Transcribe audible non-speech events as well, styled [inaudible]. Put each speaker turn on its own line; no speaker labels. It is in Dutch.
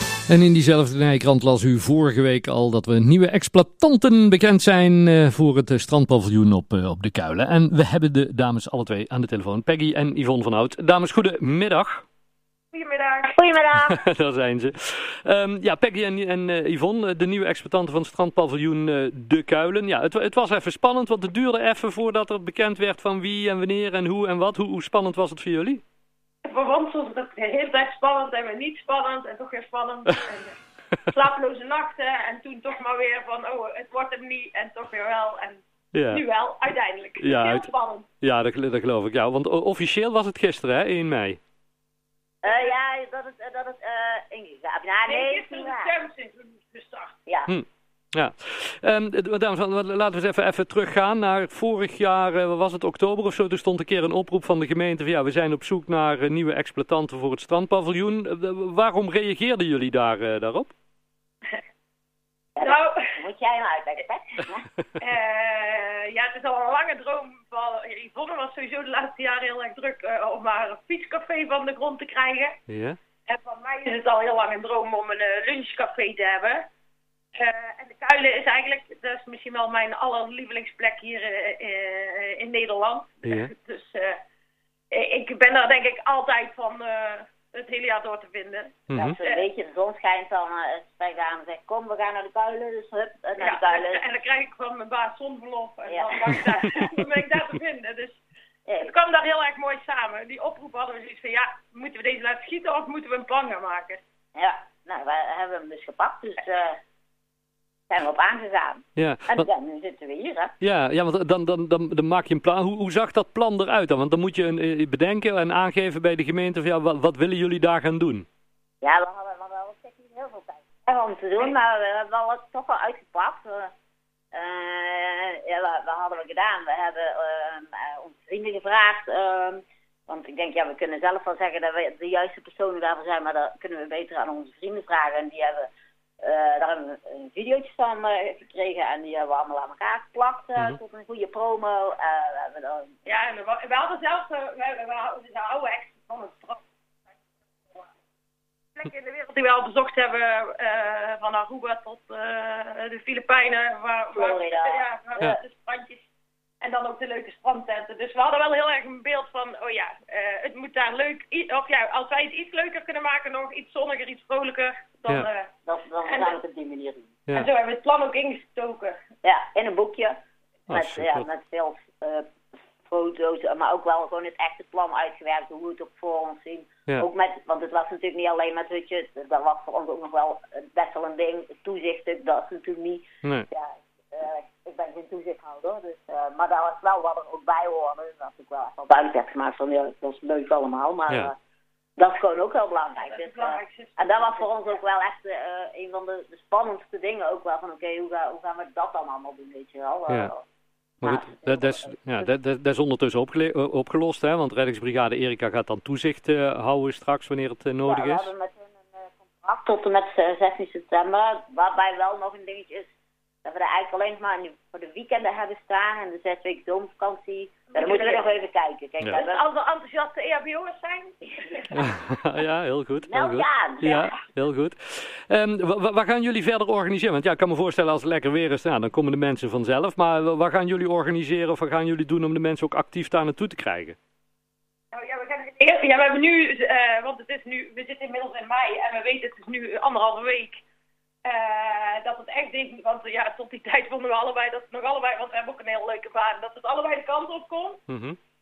En in diezelfde Nijkrant las u vorige week al dat we nieuwe exploitanten bekend zijn eh, voor het eh, strandpaviljoen op, eh, op de Kuilen. En we hebben de dames alle twee aan de telefoon, Peggy en Yvonne van Hout. Dames, goedemiddag. [laughs]
Goedemiddag. [laughs]
Goedemiddag.
Daar zijn ze. Ehm, ja, Peggy en, en eh, Yvonne, eh, de nieuwe exploitanten van het strandpaviljoen eh, De Kuilen. Ja, het, wa- het was even spannend, want het duurde even voordat er bekend werd van wie en wanneer en hoe en wat. Hoe, hoe spannend was het voor jullie?
Voor ons was het ook de hele tijd spannend en weer niet spannend en toch weer
[laughs]
spannend. En eh, slapeloze nachten en toen toch maar weer van oh het wordt hem niet en toch weer wel. En
Ja,
nu wel, uiteindelijk.
Ja,
Heel
uit-
spannend.
ja dat, gel- dat geloof ik. Ja, want o- officieel was het gisteren, hè, 1 mei.
Eh, ja, dat is, eh, dat is eh ingegaan. Ja, nee,
Nee,
is
gisteren
niet waar.
de term is gestart.
Ja.
Ja, Ehm, d- dames en heren, laten we eens even, even teruggaan naar vorig jaar, eh, wat was het oktober of zo, toen stond een keer een oproep van de gemeente van ja, we zijn op zoek naar eh, nieuwe exploitanten voor het strandpaviljoen. Eh, w- waarom reageerden jullie daar, eh, daarop?
Ja, dat [laughs]
Nou,
Moet jij hem uitleggen, hè? Ja.
eh, ja, het is al een lange droom van eh, Yvonne was sowieso de laatste jaren heel erg druk eh, om haar fietscafé van de grond te krijgen.
Ja,
En van mij is het al heel lang een droom om een eh, lunchcafé te hebben. Eh, en de Kuilen is eigenlijk, dat is misschien wel mijn allerlievelingsplek hier eh, eh, in Nederland.
Ja.
[laughs] Dus eh, ik ben daar denk ik altijd van eh, het hele jaar door te vinden.
Mhm.
Zo'n beetje de zon schijnt dan eh spreekt de dame en zegt, kom, we gaan naar de kuilen. Dus hup, eh, naar de
Ja, en, [laughs]
kuilen.
en dan krijg ik van mijn baas zonverlof en
Ja.
dan, ben ik
[laughs]
daar, dan [laughs] ben ik daar te vinden. Dus het
Eh,
kwam daar heel erg mooi samen. Die oproep hadden we zoiets van, ja, moeten we deze laten schieten of moeten we een plan gaan maken?
ja, nou, we hebben hem dus gepakt, dus eh zijn we op aangegaan.
ja.
En
Want,
ja, nu zitten we hier, hè?
ja, ja, want dan, dan, dan, dan maak je een plan. Hoe, hoe zag dat plan eruit dan? Want dan moet je een, eh, bedenken en aangeven bij de gemeente van ja, wat, wat willen jullie daar gaan doen?
Ja, we hadden, we hadden wel echt niet heel veel tijd hè, om te doen, maar we hebben wel het toch wel uitgepakt. Eh, eh, ja, wat, wat hadden we gedaan? We hebben ehm, eh, onze vrienden gevraagd. ehm, want ik denk, ja, we kunnen zelf wel zeggen dat we de juiste personen daarvoor zijn, maar dat kunnen we beter aan onze vrienden vragen. En die hebben, eh, daar hebben we een videootje van eh, gekregen en die hebben we allemaal aan elkaar geplakt eh, tot een goede promo. Eh, we hebben dan
Ja, en we, we hadden zelf, eh, we, we, we hadden de oude ex van het strand. Plekken in de wereld die we al bezocht hebben, eh, van Aruba tot eh, de Filipijnen, waar, waar,
Florida.
ja, waar
Ja.
de strandjes en dan ook de leuke strandtenten. Dus we hadden wel heel erg een beeld van, oh ja, eh, het moet daar leuk, i- of ja, als wij het iets leuker kunnen maken nog, iets zonniger, iets vrolijker, dan,
Ja.
eh,
dat, dan gaan we het op die manier doen.
en
Ja.
zo hebben we het plan ook ingestoken.
Ja, in een boekje.
Oh,
met,
super.
ja, met veel eh, foto's, eh, maar ook wel gewoon het echte plan uitgewerkt, hoe we het ook voor ons zien.
Ja.
Ook met, want het was natuurlijk niet alleen met hutjes, dat was voor ons ook nog wel eh, best wel een ding. Het toezicht, eh, dat is natuurlijk niet.
Nee.
Ja, eh, ik ben geen toezichthouder, dus, eh, maar dat was wel wat er ook bij hoorde. Dus dat ik wel echt wel duidelijk heb gemaakt van, ja, dat is leuk allemaal, maar
Ja.
eh, dat is gewoon ook heel belangrijk.
Dat is
Dus,
het
eh,
belangrijkste.
en dat was voor ons ook wel echt eh, een van de, de spannendste dingen ook wel. Van oké, hoe, ga- hoe gaan we dat dan allemaal doen, weet je wel. Eh,
Ja. Maar goed, dat, dat, is, ja, dat, dat, dat is ondertussen opgele- eh, opgelost, hè? want reddingsbrigade Erika gaat dan toezicht eh, houden straks wanneer het eh, nodig
we
is.
hebben met hun een eh, contract tot en met eh, 16 september. Waarbij wel nog een dingetje is. Dat we er eigenlijk alleen nog maar in de- voor de weekenden hebben staan. En de zes weken zomervakantie. Ja, dan moeten we nog even kijken. Kijk,
Ja.
ja.
Dus als er enthousiaste EHBO'ers zijn,
[laughs]
[laughs]
ja, heel goed. Heel
Meld
goed.
je aan.
Ja, heel goed. Ehm, wa- wa- wat gaan jullie verder organiseren? Want ja, ik kan me voorstellen als het lekker weer is, nou, dan komen de mensen vanzelf. Maar wa- wat gaan jullie organiseren of wat gaan jullie doen om de mensen ook actief daar naartoe te krijgen?
Nou ja, we, gaan het eerst- ja, we hebben nu, eh, want het is nu, we zitten inmiddels in mei en we weten het is nu anderhalve week. eh, dat het echt ding, want eh, ja, tot die tijd vonden we allebei dat het nog allebei, want we hebben ook een heel leuke baan, dat het allebei de kant op komt.
Mhm.